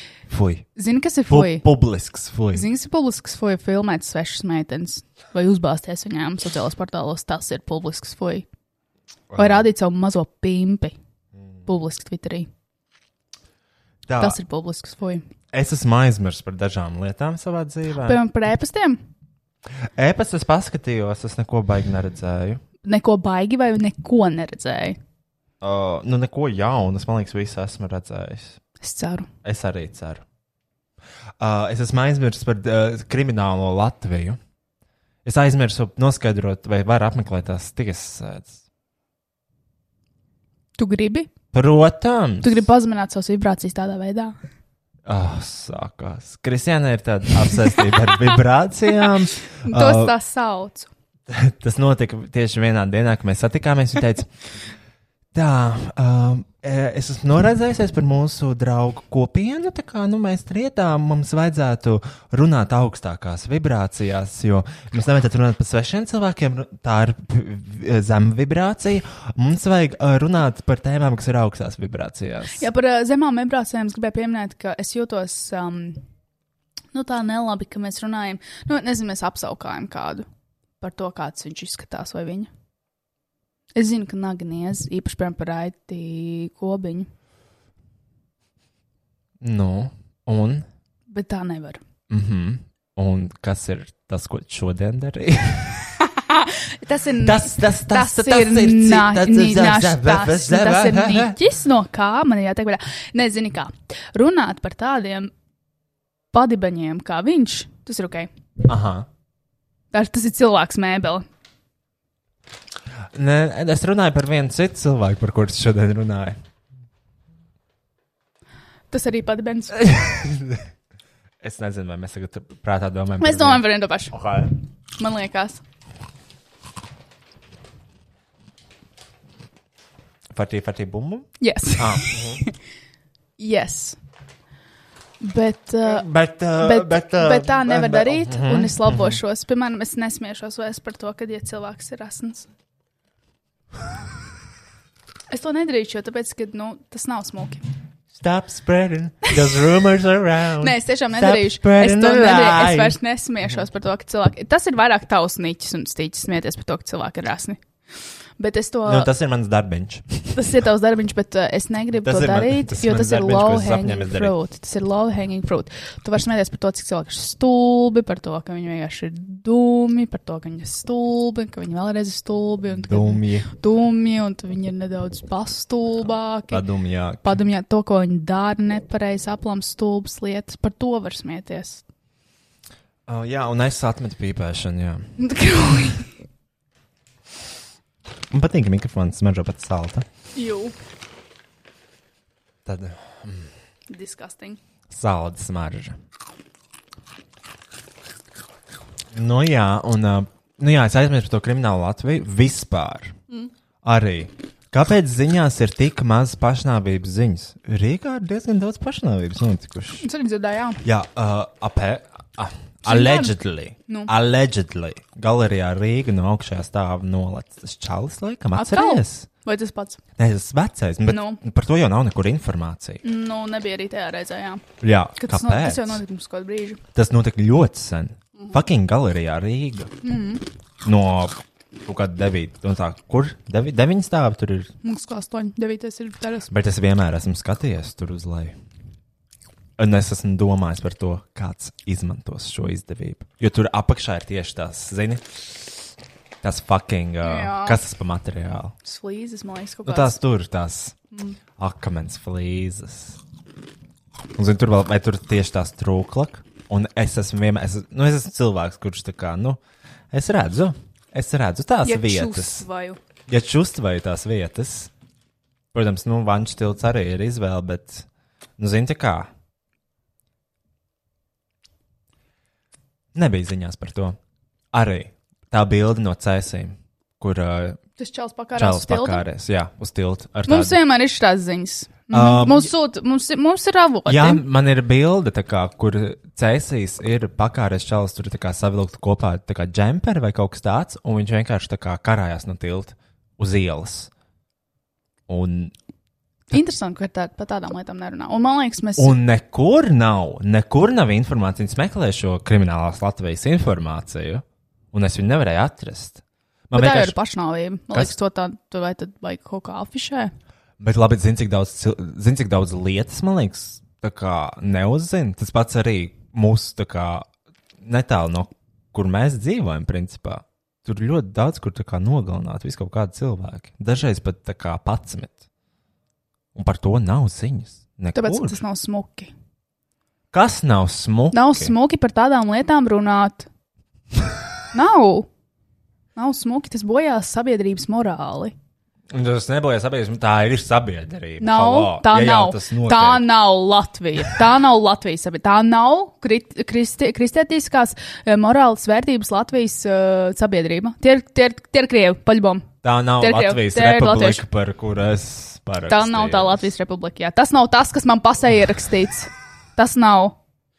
Fui. Zini, kas ir Pu fuj? publisks fui. Zini, kas ir publisks fuj filmēt svešas meitenes vai uzbāzties viņām sociālajos portālos. Tas ir publisks fuj. Vai rādīt savu mazo pimpi Mm. publiski Twitterī. Tā, Tas ir publisks fuj. Es esmu aizmirsis par dažām lietām savā dzīvē. Piemēram, par ēpastiem. Ēpas es paskatījos, es neko baigi neredzēju. Neko baigi vai neko neredzēju. Uh, nu, neko jaunu, es, man liekas, visu esmu redzējis. Es ceru. Es arī ceru. Uh, es esmu aizmirsis par uh, kriminālo Latviju. Es aizmirsu noskaidrot, vai var apmeklēt tās tiesas sēdes. Tu gribi? Protams, Tu gribi pazemināt savas vibrācijas tādā veidā? Oh, sākās. Kristiāna ir tāda apziņa ar vibrācijām. Tos Uh, tā sauc. Tas notika tieši vienā dienā, kad mēs satikāmies. Viņa teica, tā, um, e, es esmu noraizējusies par mūsu draugu kopienu. Tā kā nu, mēs rietām, mums vajadzētu runāt augstākās vibrācijās, jo mums nevajadzētu runāt par svešiem cilvēkiem, ru- tā ir p- v- zema vibrācija. Mums vajag uh, runāt par tēmām, kas ir augstās vibrācijās. Jā, par ā, zemām vibrācijām es gribēju pieminēt, ka es jūtos um, nu, tā nelabi, ka mēs runājam. Nu, nezinu, mēs apsaukājam kādu par to, kāds viņš izskatās vai viņa. Es zinu, ka Nagnies īpaši piemēram, par aiti kobiņu, Nu, un, bet tā nevar. mm -hmm, un kas ir tas, ko šodien darīja? Tas ir Tas, tas, tas, Tas, tas ir nā- nī- nāš- tas- nu, tas ir nīķis. niķis, no kā man ir jāteikt. vaļā. Nezinu, kā runāt par tādiem padibaņiem kā viņš. Tas ir ok. Aha. Tas tas ir cilvēks mēbele. Nē, es runāju par vienu citu cilvēku, par kuru es šodien runāju. Tas arī padibens. Es nezinu, vai mēs tagad prātā domājam. Mēs domājam par vienu to pašu. par viņu. Man liekas, Fatī, fatī, bumbu. yes. Ah, mhm. yes. Bet, uh, bet, uh, bet, bet, uh, mhm, bet tā nevar bet- darīt, un es labošos. Piemēram, es nesmiešos vairs par to, kad ja cilvēks ir asins. Es to nedrīkstu, jo tāpēc, ka, nu, tas nav smuki. Stop spreading those rumors around. Nē, es tiešām Stop nedarīšu. Es spreading to the nedarīšu. Es lie. vairs nesmiešos par to, ka cilvēki. Tas ir vairāk tavs niķis un stīķis smieties par to, ka cilvēki ir asni. Bet es to. Nu, tas ir mans darbiņš. Tas ir tavs darbiņš, bet uh, es negribu Tas to ir man- darīt, tas jo mans tas ir darbiņš, ko low es hanging apņēmies darīt. fruit. Tas ir low hanging fruit. Tu vari smēties par to, cik cilvēki ir stulbi, par to, ka viņi vienkārši ir dūmi, par to, ka viņi ir stulbi, ka viņi vēlreiz ir stulbi un ka viņi Dumji, ir dūmi un ka viņi ir nedaudz pastulbāki. padumjāk. Padomājiet, to, ko viņi dara, nepareizi aplams, stulbas lietas. Par to var smieties. Oh, jā, un es atmetu pīpēšanu, jā. Man patīk, ka mikrofons smaržo pat salta. Jū, Tad disgusting. salda smarža. Nu, jā, un uh, nu, jā, es aizmirsu par to kriminālu Latviju vispār. Mm. Arī. Kāpēc ziņās ir tik maz pašnāvības ziņas? Rīgā ir diezgan daudz pašnāvības notikušas. Es arī dzirdēju, jā. Jā, uh, apē. Uh, allegedly. Nu. Allegedly. Galerijā Rīga no augšējā stāva nolacis čalis, laikam, Atkal? atceries? Vai tas pats? Nē, tas ir vecais, bet Nu. nu. par to jau nav nekur informācija. Nu, nebija arī tajā reizē, jā. Jā, Kad tas, kāpēc? no, tas jau notika pirms kādu brīžu. Tas notika ļoti sen. Fucking galerijā Rīga. Mm -hmm. No kaut kāda devīta. No tā, kur? Devi, deviņi stāvi tur ir. Mums kā 8, 9 ir teras. Bet es vienmēr esmu skatījies tur uz leju. Un es esmu domājis par to, kāds izmantos šo izdevību. Jo tur apakšā ir tieši tās, zini, tās fucking. Uh, Jā. kas tas par materiālu? Slīzes, man liekas, kaut Nu, kāds. tās tur, tās mm. akmens flīzes. Un, zin, tur vēl vai tur tieši tās trūklak. Un es esmu vienmēr, es, nu, es esmu cilvēks, kurš tā kā, nu, es redzu, es redzu tās ja vietas. Vaju. Čust. Ja čustvēju tās vietas, protams, nu, vanš tilts arī ir izvēle, bet, nu, zini, tā kā. Nebija ziņās par to. Arī tā bilde no cēsīm, kur uh, Tas čels pakārās Čēlis uz tiltu. pakāries, jā, uz tilta. ar Mums tādu- vienmēr ir šādas ziņas. Mhm. Um, Mums sūta, mums, ir- mums ir avoti. Jā, man ir bilde, tā kā, kur cēsīs ir pakāpienas čels, tur tā kā savilkt kopā tā kā džemperi vai kaut kas tāds, un viņš vienkārši tā kā karājās no tilta uz ielas. Un, Interesanti, ka tā, par tādām lietām nerunā. Un man liekas, mēs. un nekur nav, nekur nav informācijas. Viņas meklē šo kriminālās Latvijas informāciju, un es viņu nevarēju atrast. Man Bet tā jau vienkārši, ir pašnāvība. Man Kas? liekas, to tā, to vai tad vajag kaut kā afišē. bet labi, zini, cik daudz, cil- zini, cik daudz lietas, man liekas, tā kā neuzzina. Tas pats arī mūsu tā kā netālu no kur mēs dzīvojam, principā. Tur ļoti daudz, kur tā kā nogalināt visu kaut kādu cilvēku. Dažreiz pat tā kā patsmet. Un par to nav ziņas. Tāpēc Nekur. tas nav smuki. Kas nav smuki? Nav smuki par tādām lietām runāt. nav. Nav smuki, tas bojās sabiedrības morāli. Un Tas nebija sabiedrība, tā ir sabiedrība. Nav, Halo, tā ja jau nav. tas notiek. Tā nav Latvija. Tā nav Latvijas sabiedrība. Tā nav krit- kristi- kristietiskās eh, morāles vērtības Latvijas eh, sabiedrība. Tie ir, tie ir, tie ir krievi, paļbom. tā nav Tie ir krievi, Latvijas tie ir republika, latvieši. par kuru es parakstīju. Tā nav tā Latvijas republika. Jā. Tas nav tas, kas man pasē ierakstīts. Tas nav.